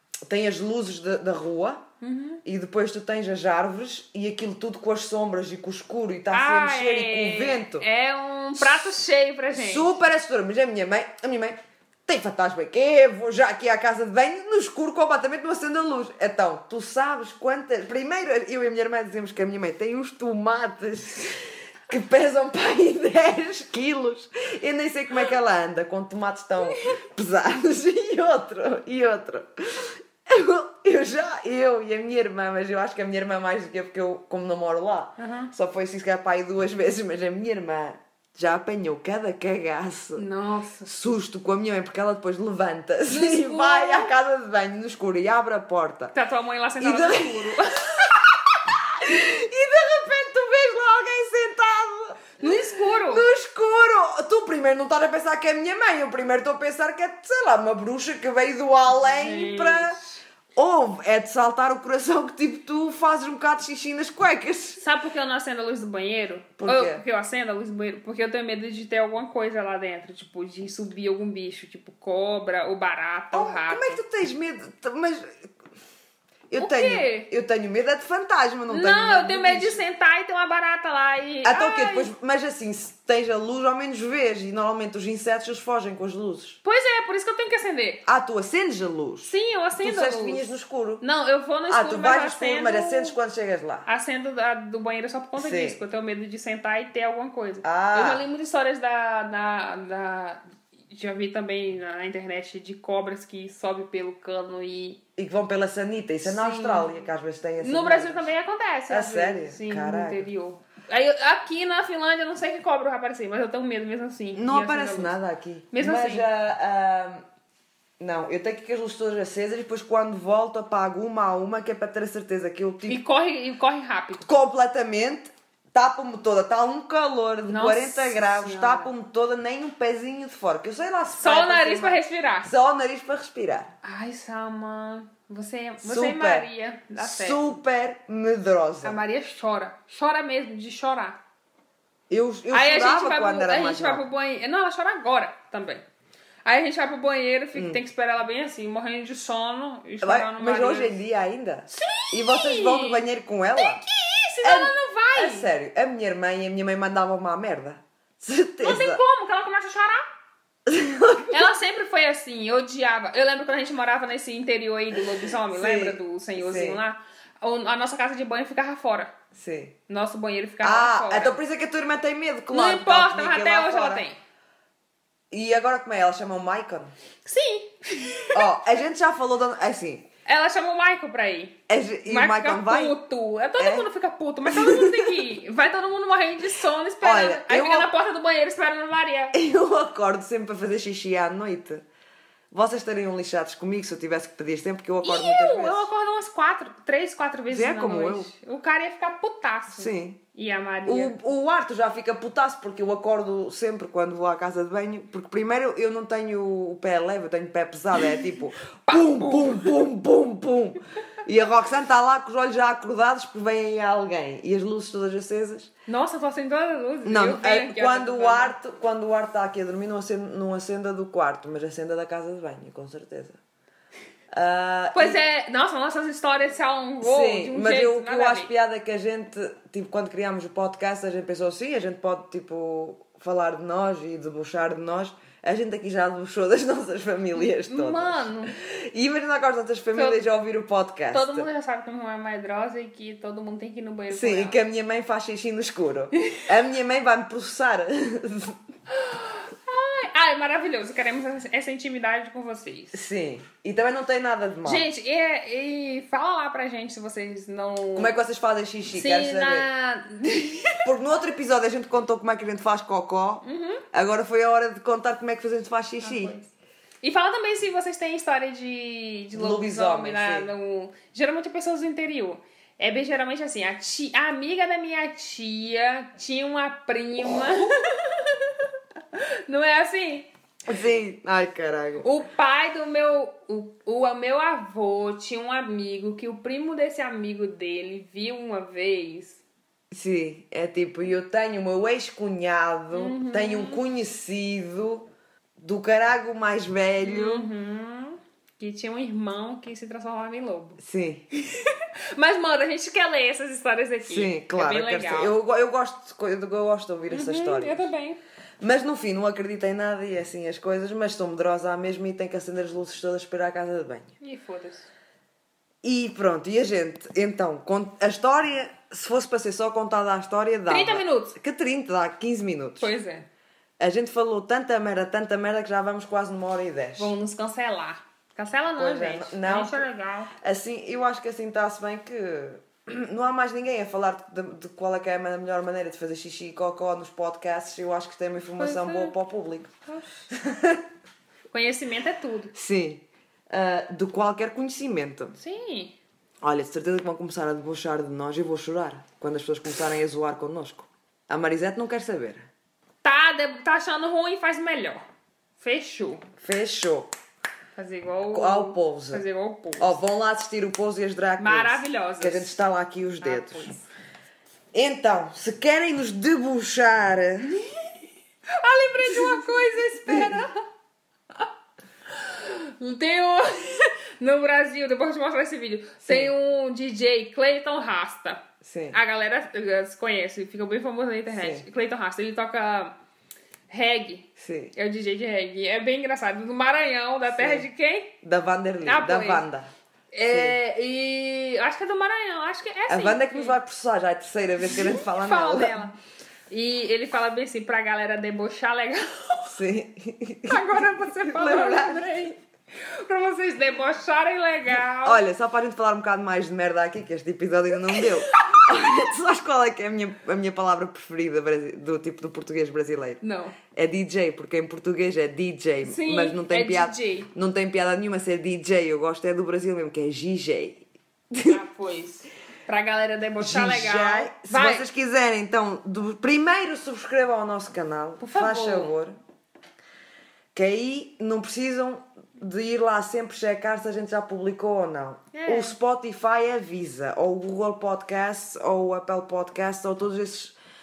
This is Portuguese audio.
tem as luzes da, da rua Uhum. e depois tu tens as árvores e aquilo tudo com as sombras e com o escuro e está a se mexer e tá com o vento. Ah, É um prato cheio pra gente. Super assustador, mas a minha mãe, a minha mãe tem fantasma que eu vou já aqui à casa de banho no escuro completamente não acendo a luz. Então, tu sabes quantas. Primeiro, eu e a minha irmã dizemos que a minha mãe tem uns tomates que pesam para aí 10 quilos. Eu nem sei como é que ela anda com tomates tão pesados. E outro, e outro. Eu, eu já, eu e a minha irmã, mas eu acho que a minha irmã é mais do que eu, porque eu, como não moro lá, Aham. só foi assim se calhar para aí duas vezes, mas a minha irmã já apanhou cada cagaço, Nossa. susto com a minha mãe, porque ela depois levanta-se No e escuro. vai à casa de banho no escuro e abre a porta. Tá tua mãe lá sentada E no daí- escuro. E de repente tu vês lá alguém sentado No escuro. no escuro. Tu primeiro não estás a pensar que é a minha mãe, eu primeiro estou a pensar que é, sei lá, uma bruxa que veio do além Gente. para. Ou é de saltar o coração que tipo tu fazes um bocado de xixi nas cuecas. Sabe por que eu não acendo a luz do banheiro? Por Ou quê? porque eu acendo a luz do banheiro? Porque eu tenho medo de ter alguma coisa lá dentro. Tipo, de subir algum bicho. Tipo, cobra, ou barata, Oh, ou rato. Como é que tu tens medo? Mas Eu O tenho, quê? eu tenho medo é de fantasma, não, tenho Não, medo eu tenho do medo de bicho. sentar e ter uma barata lá e. Até Então o Ai. quê? Ah, tá Depois, mas assim, se tens a luz, ao menos vês. E normalmente os insetos eles fogem com as luzes. Pois é, por isso que eu tenho que acender. Ah, tu acendes a luz. Sim, eu tu acendo. a disseste que luz. vinhas no escuro. Não, eu vou no ah, escuro, tu mas vais no escuro, acendo. mas acendes quando chegas lá. Acendo da- do banheiro é só por conta Sim. disso, porque eu tenho medo de sentar e ter alguma coisa. Ah. Eu já li muitas histórias da, da, da- Já vi também na internet de cobras que sobe pelo cano e. E que vão pela sanita. Isso é na Sim. Austrália, que às vezes tem assim. No Brasil também acontece. É às vezes. sério? Sim, no Caraca. interior. Aí, eu- aqui na Finlândia, eu não sei que cobra vai aparecer, mas eu tenho medo mesmo assim. Não E acendo a aparece luz. nada aqui. Mesmo mas, assim. ah, ah, não, eu tenho que ir com as luzes todas acesas e depois quando volto apago uma a uma, que é para ter a certeza que eu tipo, E corre, e corre rápido. completamente tapa-me toda. Está um calor de Nossa 40 graus, Senhora. tapa-me toda, nem um pezinho de fora. Que eu sei lá se Só vai o nariz cima. pra respirar. Só o nariz para respirar. Ai, Salma. Você, você é Super. Maria da fé. Super medrosa. A Maria chora. Chora mesmo, de chorar. Eu, eu aí a gente, chorava vai quando pro, era a mais gente vai nova. pro banheiro. Não, ela chora agora também. Aí a gente vai pro banheiro, fica, tem que esperar ela bem assim, morrendo de sono e Hum. Vai- chorando. Mas Maria. hoje em dia ainda? Sim! E vocês vão no banheiro com ela? Ih, senão É- ela não vai. É sério, a minha irmã e a minha mãe mandavam-me à merda. Certeza. Não tem como, que ela começa a chorar. ela sempre foi assim, eu odiava. Eu lembro quando a gente morava nesse interior aí do lobisomem, Sim, lembra do senhorzinho sim. lá? O- A nossa casa de banho ficava fora. Sim. Nosso banheiro ficava lá Ah, fora. então por isso é que a tua irmã tem medo, claro. não que ela importa, tinha mas que ir até lá hoje ela fora. tem. E agora como é? Ela chama o Michael? Sim. Ó, a gente já falou, da- assim, Ela chamou o Michael pra ir. a ge- e o Michael Michael fica vai? puto. É, todo É? mundo fica puto, mas todo mundo tem que ir. Vai todo mundo morrendo de sono esperando. Olha, Aí eu- fica na porta do banheiro esperando a Maria. Eu acordo sempre para fazer xixi à noite. Vocês estariam lixados comigo se eu tivesse que pedir sempre, porque eu E acordo muitas eu, vezes. eu acordo umas quatro, três, quatro vezes Zé, na como noite. O cara ia ficar putaço. Sim. E a Maria. O, o Arthur já fica putaço porque eu acordo sempre quando vou à casa de banho. Porque primeiro eu não tenho o pé leve, eu tenho pé pesado. É tipo pum, pum, pum, pum, pum. E a Roxanne está lá com os olhos já acordados porque vem aí alguém. E as luzes todas acesas. Nossa, eu tô acendendo todas as luzes. Não, Eu é venho aqui, ó, quando, tô o falando. Arthur, quando o Arthur está aqui a dormir, não acenda, não acenda do quarto, mas acenda da casa de banho, com certeza. Ah, Pois é, nossa, nossas histórias são um gol de Sim, um mas jeito, eu, o que nada eu a acho ver. piada é que a gente, tipo, quando criámos o podcast, a gente pensou assim, a gente pode, tipo, falar de nós e debochar de nós. A gente aqui já debochou das nossas famílias todas. Mano. E imagina agora as outras famílias a ouvir o podcast. Todo mundo já sabe que a minha mãe é tipo medrosa e que todo mundo tem que ir no banheiro com Sim, e ela. que a minha mãe faz xixi no escuro. A minha mãe vai-me processar. Ai, ai, maravilhoso. Queremos essa- essa intimidade com vocês. Sim. E também não tem nada de mal. Gente, e, e fala lá pra gente se vocês não... Como é que vocês fazem xixi? Quero Se saber. na... Porque no outro episódio a gente contou como é que a gente faz cocó. Uhum. Agora foi a hora de contar como é que a gente faz xixi. Ah, E fala também se vocês têm história de, de lobisomem Lobisomem, lá sim. no... Geralmente é pessoas do interior. É bem geralmente assim, a, ti- a amiga da minha tia tinha uma prima. Não é assim? Sim. Ai, caralho. O pai do meu. O, o meu avô tinha um amigo que o primo desse amigo dele viu uma vez. Sim, é tipo, eu tenho o meu ex-cunhado, Uhum. tenho um conhecido do carago mais velho. Uhum. Que tinha um irmão que se transformava em lobo. Sim, Mas, mano, a gente quer ler essas histórias aqui. sim, claro. É bem quero legal. ser- eu, go- eu, gosto de, co- eu gosto de ouvir essa Uhum, história. Eu também. Mas no fim, não acredito em nada e assim as coisas, mas estou medrosa à mesma e tenho que acender as luzes todas para ir à casa de banho. E foda-se. E pronto, e a gente, então, con- a história, se fosse para ser só contada a história, dá. 30 minutos. Que 30, dá 15 minutos. Pois é. A gente falou tanta merda, tanta merda que já vamos quase numa hora e 10. Vão nos cancelar. Cancela não, Pois é, gente. não. A gente é legal. Assim, eu acho que assim está-se bem que não há mais ninguém a falar de, de qual é que é a ma- melhor maneira de fazer xixi e cocó nos podcasts. Eu acho que tem uma informação Pois é. boa para o público. Conhecimento é tudo. Sim. Ah, de qualquer conhecimento. Sim. Olha, de certeza que vão começar a debochar de nós e eu vou chorar quando as pessoas começarem a zoar connosco. A Marisete não quer saber. Tá, de- tá achando ruim, faz melhor. Fechou. Fechou. Fazer igual o- Ao pouso. Fazer igual o pouso. Ó, vão lá assistir o Pouso e as Drag Race, Maravilhosas. Que a gente está lá aqui os Ah, dedos. pois. então, se querem nos debochar... Ah, lembrei de uma coisa, espera. Tem um... No Brasil, depois eu te mostrar esse vídeo, tem um DJ, Clayton Rasta. Sim. A galera eh, se conhece, fica bem famoso na internet. Sim. Clayton Rasta, ele toca reggae. Sim. É o DJ de reggae. É bem engraçado. Do Maranhão, da terra de quem? Da Vanderlei, Ah, da pois. Wanda. É, e acho que é do Maranhão, acho que é A assim. Wanda é que nos vai processar já é a terceira vez que a gente fala Fala nela. dela. E ele fala bem assim, pra galera debochar legal. Sim. Agora você falou, eu Lembrar. lembrei. Pra vocês debocharem legal. Olha, só para a gente falar um bocado mais de merda aqui, que este episódio ainda não deu. Tu sabes qual é que é a minha, a minha palavra preferida brasi- do tipo do português brasileiro? Não. É DJ, porque em português é DJ, Sim, mas não tem é piada. DJ. Não tem piada nenhuma ser DJ. Eu gosto é do Brasil mesmo, que é DJ. Ah, pois. Pra galera debochar Tá é legal. Se Vai. vocês quiserem, então, do- primeiro subscrevam ao nosso canal. Por favor. Faz favor. Que aí não precisam de ir lá sempre checar se a gente já publicou ou não. É. O Spotify avisa, ou o Google Podcast, ou o Apple Podcast, ou todos esses